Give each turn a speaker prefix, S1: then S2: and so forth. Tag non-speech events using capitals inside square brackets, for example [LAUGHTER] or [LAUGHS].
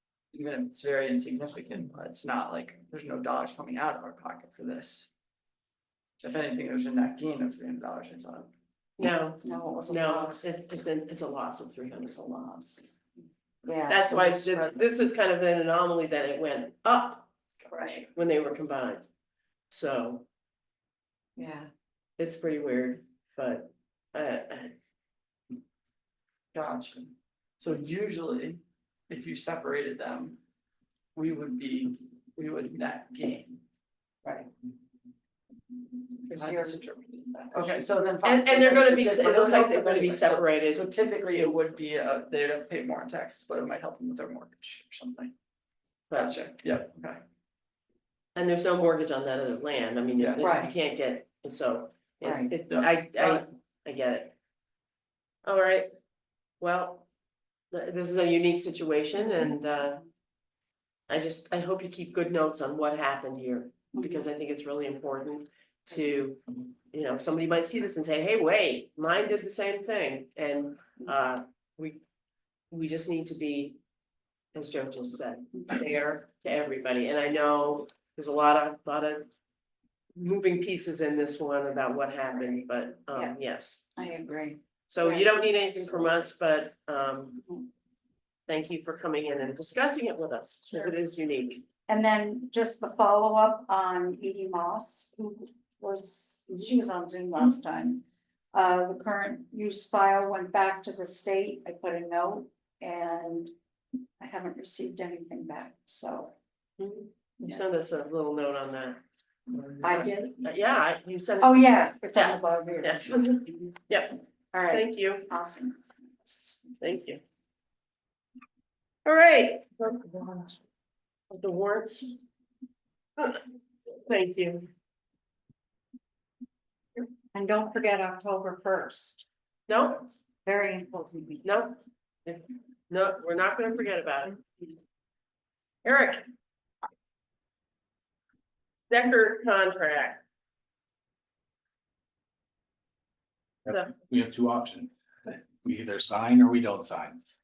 S1: Even if it's very insignificant, it's not like, there's no dollars coming out of our pocket for this. If anything, there's a net gain of three hundred dollars, I thought.
S2: No,
S3: No, it was a
S2: no,
S3: loss.
S2: it's, it's a, it's a loss of three hundred.
S1: It's a loss.
S3: Yeah.
S2: That's why
S3: it's
S2: it's- this is kind of an anomaly that it went up
S3: Right,
S2: when they were combined. So
S3: yeah,
S2: it's pretty weird, but uh, I, I,
S1: Gotcha. So usually, if you separated them, we would be, we would net gain.
S3: right.
S1: I
S3: you're-
S1: misinterpreted that. Okay, so then.
S2: and, and they're gonna be, it looks like they're gonna be separated.
S1: So typically it would be, uh, they'd have to pay more in tax, but it might help them with their mortgage or something.
S2: but-
S1: Gotcha, yeah, okay.
S2: And there's no mortgage on that other land. I mean, you
S1: Yes.
S2: this- you
S3: Right.
S2: can't get, so
S3: Right.
S2: it, it-
S1: Yeah.
S2: I, I,
S1: Got
S2: I get it. All right, well, th- this is a unique situation and, uh, I just, I hope you keep good notes on what happened here,
S3: Mm-hmm.
S2: because I think it's really important to, you know, somebody might see this and say, hey, wait, mine did the same thing, and, uh, we, we just need to be, as Joe just said, fair to everybody, and I know there's a lot of, lot of moving pieces in this one about what happened, but, um,
S3: Yeah.
S2: yes,
S3: I agree.
S2: so you
S3: Right.
S2: don't need anything from us, but um.
S3: Mhm.
S2: Thank you for coming in and discussing it with us, because it is unique.
S3: And then just the follow-up on Edie Moss, who was, she was on Zoom last time. Uh, the current use file went back to the state, I put a note, and I haven't received anything back, so
S2: You sent us a little note on that.
S1: it.
S3: I did,
S2: But yeah, I- you sent. it-
S3: oh, yeah, it's on the bottom here, [LAUGHS]
S2: Yeah,
S3: all right,
S2: thank you,
S3: awesome.
S2: thank you. All right. The warrants. Thank you.
S3: And don't forget October first,
S2: No,
S3: very important meeting.
S2: no. No, we're not gonna forget about it. Eric. Decker contract.
S4: we have two options. We either sign or we don't sign.